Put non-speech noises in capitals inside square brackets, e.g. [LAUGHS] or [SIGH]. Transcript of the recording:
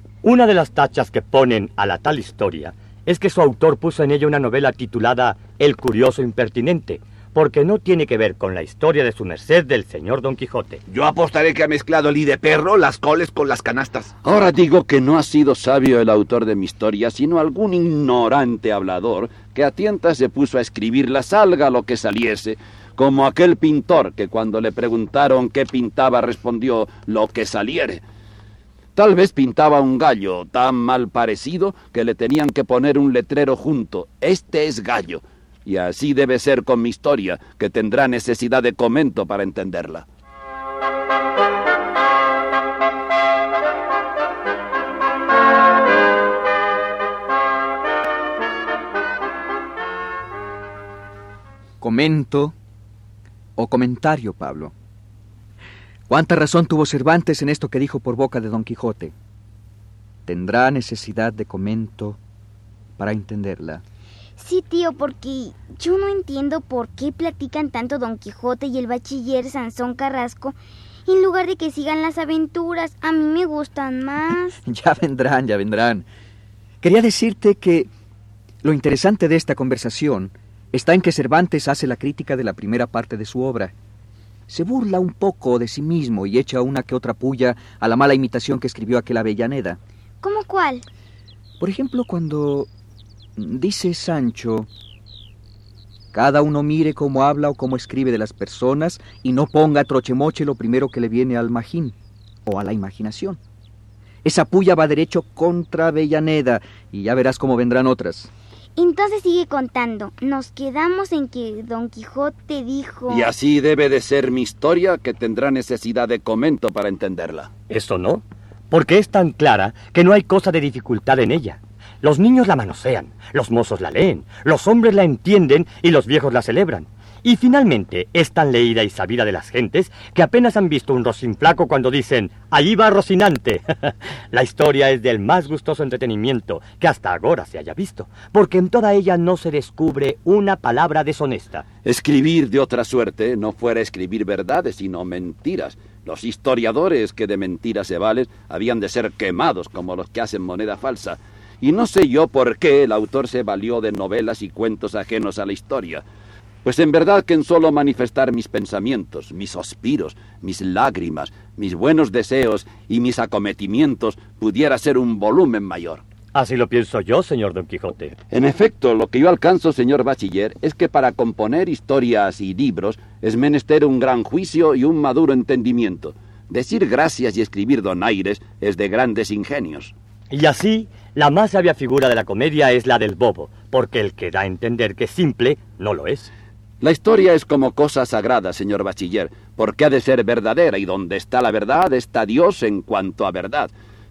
Una de las tachas que ponen a la tal historia es que su autor puso en ella una novela titulada El curioso impertinente, porque no tiene que ver con la historia de su merced del señor Don Quijote. Yo apostaré que ha mezclado el i de perro, las coles con las canastas. Ahora digo que no ha sido sabio el autor de mi historia, sino algún ignorante hablador que a tientas se puso a escribirla salga lo que saliese, como aquel pintor que cuando le preguntaron qué pintaba respondió lo que saliere. Tal vez pintaba un gallo tan mal parecido que le tenían que poner un letrero junto. Este es gallo. Y así debe ser con mi historia, que tendrá necesidad de comento para entenderla. Comento o comentario, Pablo. ¿Cuánta razón tuvo Cervantes en esto que dijo por boca de Don Quijote? tendrá necesidad de comento para entenderla. Sí, tío, porque yo no entiendo por qué platican tanto Don Quijote y el bachiller Sansón Carrasco en lugar de que sigan las aventuras. A mí me gustan más. [LAUGHS] ya vendrán, ya vendrán. Quería decirte que lo interesante de esta conversación está en que Cervantes hace la crítica de la primera parte de su obra. Se burla un poco de sí mismo y echa una que otra puya a la mala imitación que escribió aquel Avellaneda. ¿Cómo cuál? Por ejemplo, cuando dice Sancho, cada uno mire cómo habla o cómo escribe de las personas y no ponga trochemoche lo primero que le viene al magín o a la imaginación. Esa puya va derecho contra Avellaneda y ya verás cómo vendrán otras. Entonces sigue contando. Nos quedamos en que Don Quijote dijo... Y así debe de ser mi historia que tendrá necesidad de comento para entenderla. Eso no, porque es tan clara que no hay cosa de dificultad en ella. Los niños la manosean, los mozos la leen, los hombres la entienden y los viejos la celebran. Y finalmente es tan leída y sabida de las gentes que apenas han visto un rocín flaco cuando dicen ¡Allí va Rocinante! [LAUGHS] la historia es del más gustoso entretenimiento que hasta ahora se haya visto, porque en toda ella no se descubre una palabra deshonesta. Escribir de otra suerte no fuera escribir verdades, sino mentiras. Los historiadores que de mentiras se valen habían de ser quemados como los que hacen moneda falsa. Y no sé yo por qué el autor se valió de novelas y cuentos ajenos a la historia. Pues en verdad que en solo manifestar mis pensamientos, mis suspiros, mis lágrimas, mis buenos deseos y mis acometimientos pudiera ser un volumen mayor. Así lo pienso yo, señor Don Quijote. En efecto, lo que yo alcanzo, señor bachiller, es que para componer historias y libros es menester un gran juicio y un maduro entendimiento. Decir gracias y escribir donaires es de grandes ingenios. Y así, la más sabia figura de la comedia es la del bobo, porque el que da a entender que es simple no lo es. La historia es como cosa sagrada, señor bachiller, porque ha de ser verdadera y donde está la verdad está Dios en cuanto a verdad.